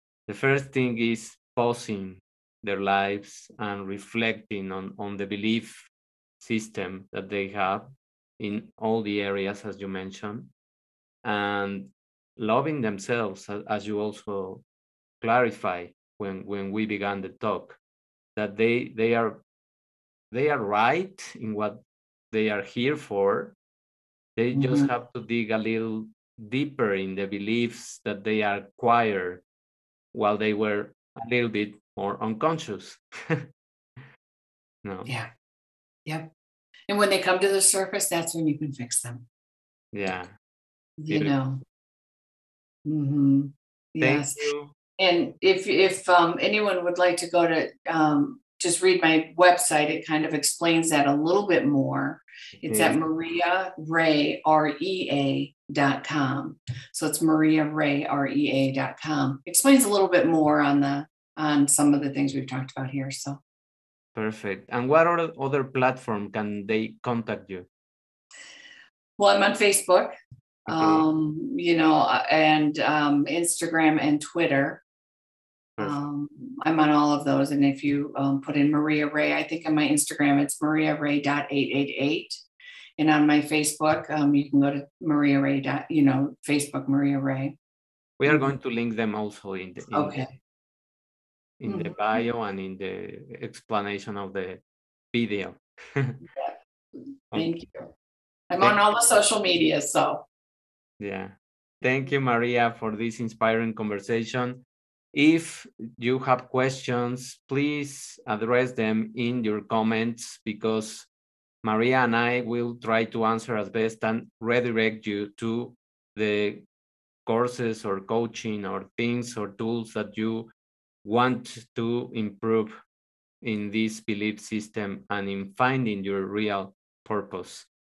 the first thing is pausing their lives and reflecting on, on the belief system that they have in all the areas, as you mentioned, and loving themselves, as you also clarify when, when we began the talk, that they, they, are, they are right in what they are here for. They mm-hmm. just have to dig a little deeper in the beliefs that they acquired while they were a little bit more unconscious. no. Yeah. Yep. And when they come to the surface, that's when you can fix them. Yeah. You know. Mm-hmm. Yes. And if if um, anyone would like to go to um, just read my website, it kind of explains that a little bit more. It's at Maria Rea, R E A dot com. So it's Maria Rea, R E A dot com. Explains a little bit more on the on some of the things we've talked about here. So perfect. And what other other platform can they contact you? Well, I'm on Facebook, okay. um, you know, and um, Instagram and Twitter. Um, I'm on all of those. And if you um, put in Maria Rea, I think on my Instagram, it's Maria Rea.888. And on my Facebook, um, you can go to Maria Rea. You know, Facebook Maria Rea. We are going to link them also in the in, Okay. in the Mhm. bio and in the explanation of the video. Thank you. I'm on all the social media, so Yeah. Thank you, Maria, for this inspiring conversation. If you have questions, please address them in your comments because Maria and I will try to answer as best and redirect you to the courses or coaching or things or tools that you want to improve in this belief system and in finding your real purpose.